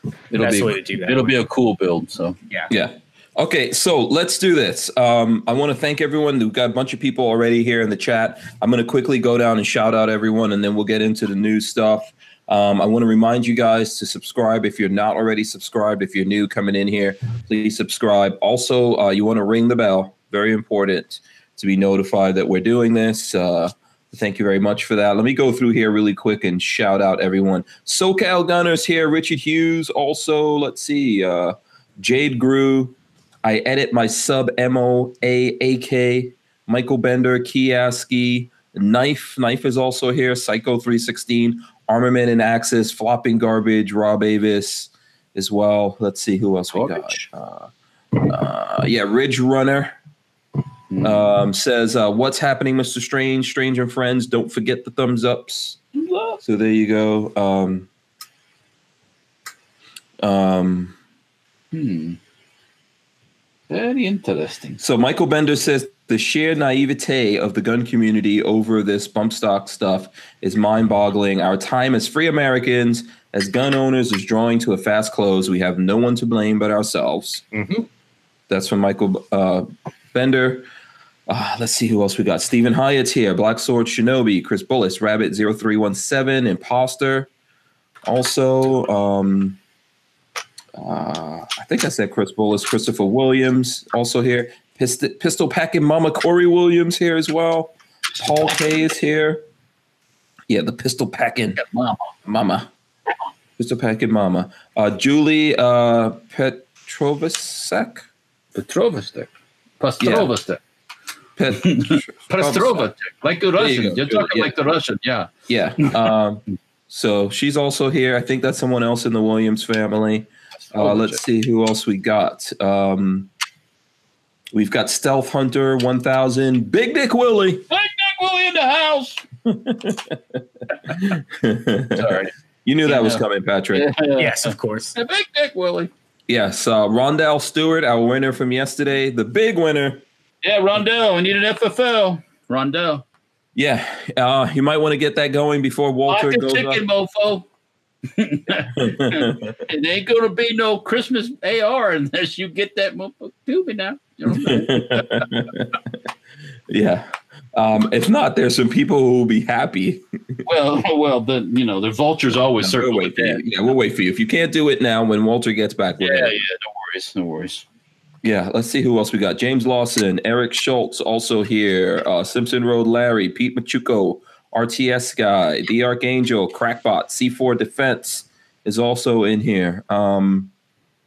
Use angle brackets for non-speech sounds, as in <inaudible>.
It'll That's be the way to do that. it'll be a cool build. So Yeah. Okay, so let's do this. Um, I want to thank everyone. We've got a bunch of people already here in the chat. I'm going to quickly go down and shout out everyone, and then we'll get into the new stuff. Um, I want to remind you guys to subscribe if you're not already subscribed. If you're new coming in here, please subscribe. Also, uh, you want to ring the bell. Very important to be notified that we're doing this. Uh, thank you very much for that. Let me go through here really quick and shout out everyone. SoCal Gunners here. Richard Hughes also. Let's see. Uh, Jade Grew. I edit my sub M O A A K. Michael Bender, Kiaski, Knife. Knife is also here. Psycho three sixteen. Armament and Axis. Flopping garbage. Rob Avis as well. Let's see who else we got. Garbage. Uh, uh, yeah, Ridge Runner. Um, says, uh, "What's happening, Mister Strange? Strange and friends, don't forget the thumbs ups." So there you go. Um, um, Hmm. Very interesting. So Michael Bender says the sheer naivete of the gun community over this bump stock stuff is mind-boggling. Our time as free Americans, as gun owners, is drawing to a fast close. We have no one to blame but ourselves. Mhm. That's from Michael uh, Bender. Uh, let's see who else we got. Stephen Hyatt's here. Black Sword Shinobi, Chris Bullis, Rabbit 0317, Imposter. Also, um, uh, I think I said Chris Bullis, Christopher Williams also here. Pistol, pistol packing mama Corey Williams here as well. Paul K is here. Yeah, the pistol packing Wow. mama. Pistol packing mama. Uh, Julie uh, Petrovac. Petrovastek. Pastrovastek. <laughs> Pet, Pastrovastek. Like the There you Russian. go. You're talking Yeah. like the Russian. Yeah. yeah. Um, so she's also here. I think that's someone else in the Williams family. Oh, Uh, let's see who else we got. Um, we've got Stealth Hunter 1000, Big Dick Willie. <laughs> Hey, Nick Willie in the house. Sorry. You knew that was Yeah. coming, Patrick. Yes, of course. Hey, Big Dick Willie. Yes, uh, Rondell Stewart, our winner from yesterday, the big winner. Yeah, Rondell. We need an FFL. Rondell. Yeah, uh, you might want to get that going before Walter Lock the goes chicken, mofo. up. <laughs> It ain't going to be no Christmas AR unless you get that mofo to me <laughs> now. You know what I'm saying? yeah. Um, if not, there's some people who will be happy. well, well, then, you know, the vultures always circle We'll wait with for that. you. Yeah, we'll wait for you. If you can't do it now, when Walter gets back, we'll Yeah, yeah, have no it. worries. No worries. yeah. Let's see who else we got. James Lawson, Eric Schultz, also here. Uh, Simpson Road, Larry, Pete Machuco, RTS guy, the Archangel, Crackbot, C4 Defense is also in here. Um,